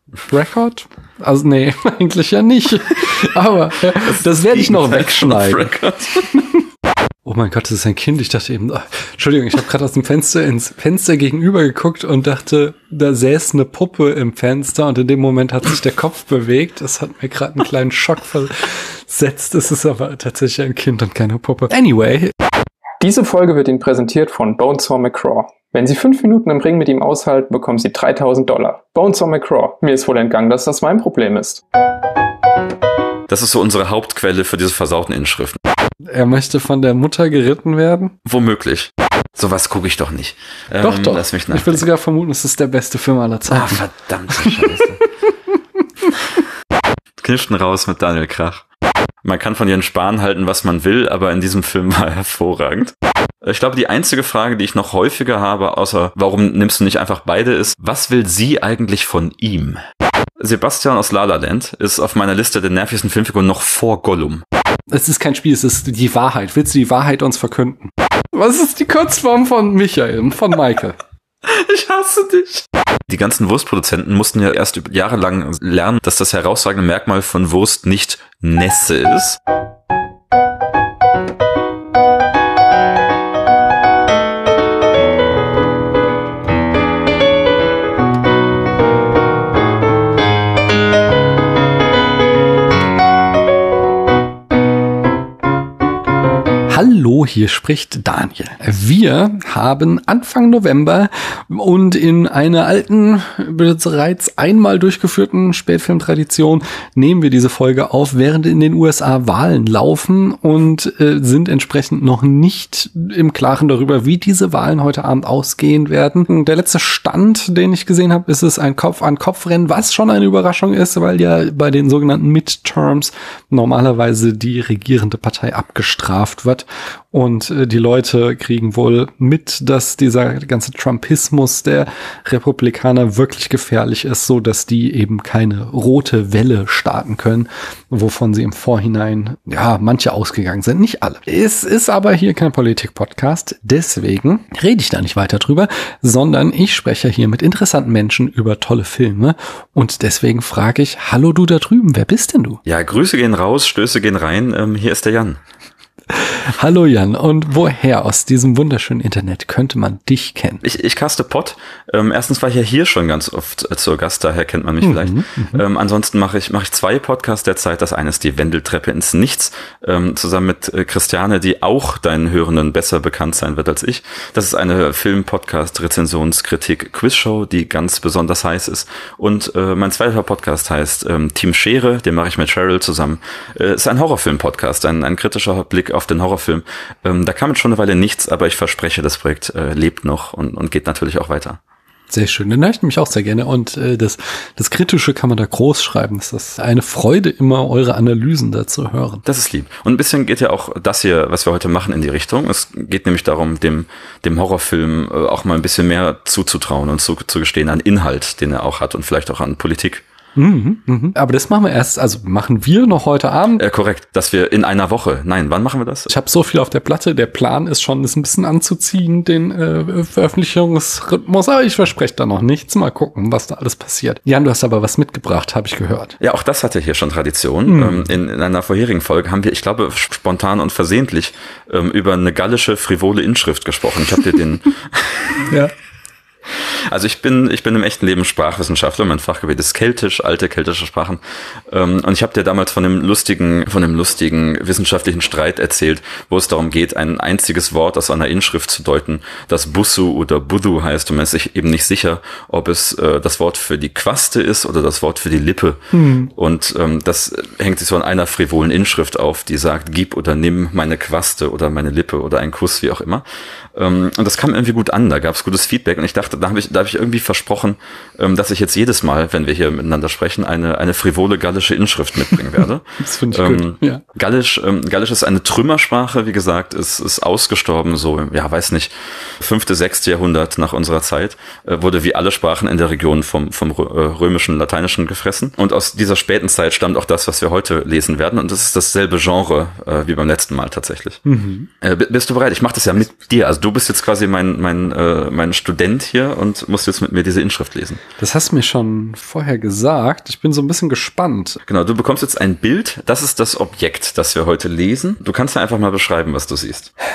Record? Also nee, eigentlich ja nicht. Aber ja, das, das werde ich noch wegschneiden. Oh mein Gott, das ist ein Kind. Ich dachte eben, oh, Entschuldigung, ich habe gerade aus dem Fenster ins Fenster gegenüber geguckt und dachte, da säß eine Puppe im Fenster und in dem Moment hat sich der Kopf bewegt. Das hat mir gerade einen kleinen Schock versetzt. Es ist aber tatsächlich ein Kind und keine Puppe. Anyway. Diese Folge wird Ihnen präsentiert von Bonesaw McCraw. Wenn Sie fünf Minuten im Ring mit ihm aushalten, bekommen Sie 3000 Dollar. Bonesaw McCraw. Mir ist wohl entgangen, dass das mein Problem ist. Das ist so unsere Hauptquelle für diese versauten Inschriften. Er möchte von der Mutter geritten werden? Womöglich. Sowas gucke ich doch nicht. Doch, ähm, doch. Lass mich ich will sogar vermuten, es ist der beste Film aller Zeiten. Ah, verdammte Scheiße. Kniften raus mit Daniel Krach. Man kann von Jens Spahn halten, was man will, aber in diesem Film war er hervorragend. Ich glaube, die einzige Frage, die ich noch häufiger habe, außer warum nimmst du nicht einfach beide, ist, was will sie eigentlich von ihm? Sebastian aus La La Land ist auf meiner Liste der nervigsten Filmfiguren noch vor Gollum. Es ist kein Spiel, es ist die Wahrheit. Willst du die Wahrheit uns verkünden? Was ist die Kurzform von Michael, von Michael? Ich hasse dich. Die ganzen Wurstproduzenten mussten ja erst jahrelang lernen, dass das herausragende Merkmal von Wurst nicht Nässe ist. Hallo, hier spricht Daniel. Wir haben Anfang November und in einer alten, bereits einmal durchgeführten Spätfilmtradition nehmen wir diese Folge auf, während in den USA Wahlen laufen und äh, sind entsprechend noch nicht im Klaren darüber, wie diese Wahlen heute Abend ausgehen werden. Der letzte Stand, den ich gesehen habe, ist es ein Kopf-an-Kopf-Rennen, was schon eine Überraschung ist, weil ja bei den sogenannten Midterms normalerweise die regierende Partei abgestraft wird und äh, die Leute kriegen wohl mit, dass dieser ganze Trumpismus der Republikaner wirklich gefährlich ist, so dass die eben keine rote Welle starten können, wovon sie im Vorhinein, ja, manche ausgegangen sind, nicht alle. Es ist aber hier kein Politik-Podcast, deswegen rede ich da nicht weiter drüber, sondern ich spreche hier mit interessanten Menschen über tolle Filme und deswegen frage ich, hallo du da drüben, wer bist denn du? Ja, Grüße gehen raus, Stöße gehen rein, ähm, hier ist der Jan. Hallo Jan, und woher aus diesem wunderschönen Internet könnte man dich kennen? Ich, ich caste Pott. Ähm, erstens war ich ja hier schon ganz oft äh, zur Gast, daher kennt man mich mhm, vielleicht. Mhm. Ähm, ansonsten mache ich, mache ich zwei Podcasts derzeit. Das eine ist die Wendeltreppe ins Nichts, ähm, zusammen mit äh, Christiane, die auch deinen Hörenden besser bekannt sein wird als ich. Das ist eine Film-Podcast, Rezensionskritik, Quizshow, die ganz besonders heiß ist. Und äh, mein zweiter Podcast heißt ähm, Team Schere, den mache ich mit Cheryl zusammen. Äh, ist ein Horrorfilm-Podcast, ein, ein kritischer Blick auf den Horrorfilm. Ähm, da kam jetzt schon eine Weile nichts, aber ich verspreche, das Projekt äh, lebt noch und, und geht natürlich auch weiter. Sehr schön. Den ich nämlich auch sehr gerne. Und äh, das, das Kritische kann man da groß schreiben. Es ist eine Freude, immer eure Analysen da zu hören. Das ist lieb. Und ein bisschen geht ja auch das hier, was wir heute machen, in die Richtung. Es geht nämlich darum, dem, dem Horrorfilm äh, auch mal ein bisschen mehr zuzutrauen und zu, zu gestehen an Inhalt, den er auch hat und vielleicht auch an Politik. Mhm, mhm. Aber das machen wir erst, also machen wir noch heute Abend. Äh, korrekt, dass wir in einer Woche. Nein, wann machen wir das? Ich habe so viel auf der Platte. Der Plan ist schon, ist ein bisschen anzuziehen, den äh, Veröffentlichungsrhythmus. Aber ich verspreche da noch nichts. Mal gucken, was da alles passiert. Jan, du hast aber was mitgebracht, habe ich gehört. Ja, auch das hatte hier schon Tradition. Mhm. Ähm, in, in, einer vorherigen Folge haben wir, ich glaube, spontan und versehentlich ähm, über eine gallische frivole Inschrift gesprochen. Ich habe dir den. ja. Also ich bin, ich bin im echten Leben Sprachwissenschaftler. Mein Fachgebiet ist Keltisch, alte keltische Sprachen. Ähm, und ich habe dir damals von dem lustigen, von dem lustigen wissenschaftlichen Streit erzählt, wo es darum geht, ein einziges Wort aus einer Inschrift zu deuten, das Bussu oder Budhu heißt. Und man ist sich eben nicht sicher, ob es äh, das Wort für die Quaste ist oder das Wort für die Lippe. Hm. Und ähm, das hängt sich so an einer frivolen Inschrift auf, die sagt, gib oder nimm meine Quaste oder meine Lippe oder einen Kuss, wie auch immer. Ähm, und das kam irgendwie gut an, da gab es gutes Feedback und ich dachte, da habe ich da habe ich irgendwie versprochen, ähm, dass ich jetzt jedes Mal, wenn wir hier miteinander sprechen, eine, eine frivole gallische Inschrift mitbringen werde. das finde ich ähm, gut. Ja. Gallisch, ähm, Gallisch ist eine Trümmersprache, wie gesagt, ist, ist ausgestorben, so, ja, weiß nicht, fünfte, sechste Jahrhundert nach unserer Zeit, äh, wurde wie alle Sprachen in der Region vom, vom äh, römischen, lateinischen gefressen. Und aus dieser späten Zeit stammt auch das, was wir heute lesen werden. Und das ist dasselbe Genre äh, wie beim letzten Mal tatsächlich. Mhm. Äh, bist du bereit? Ich mache das ja mit dir. Also du bist jetzt quasi mein, mein, äh, mein Student hier und musst jetzt mit mir diese Inschrift lesen. Das hast du mir schon vorher gesagt. Ich bin so ein bisschen gespannt. Genau, du bekommst jetzt ein Bild. Das ist das Objekt, das wir heute lesen. Du kannst ja einfach mal beschreiben, was du siehst.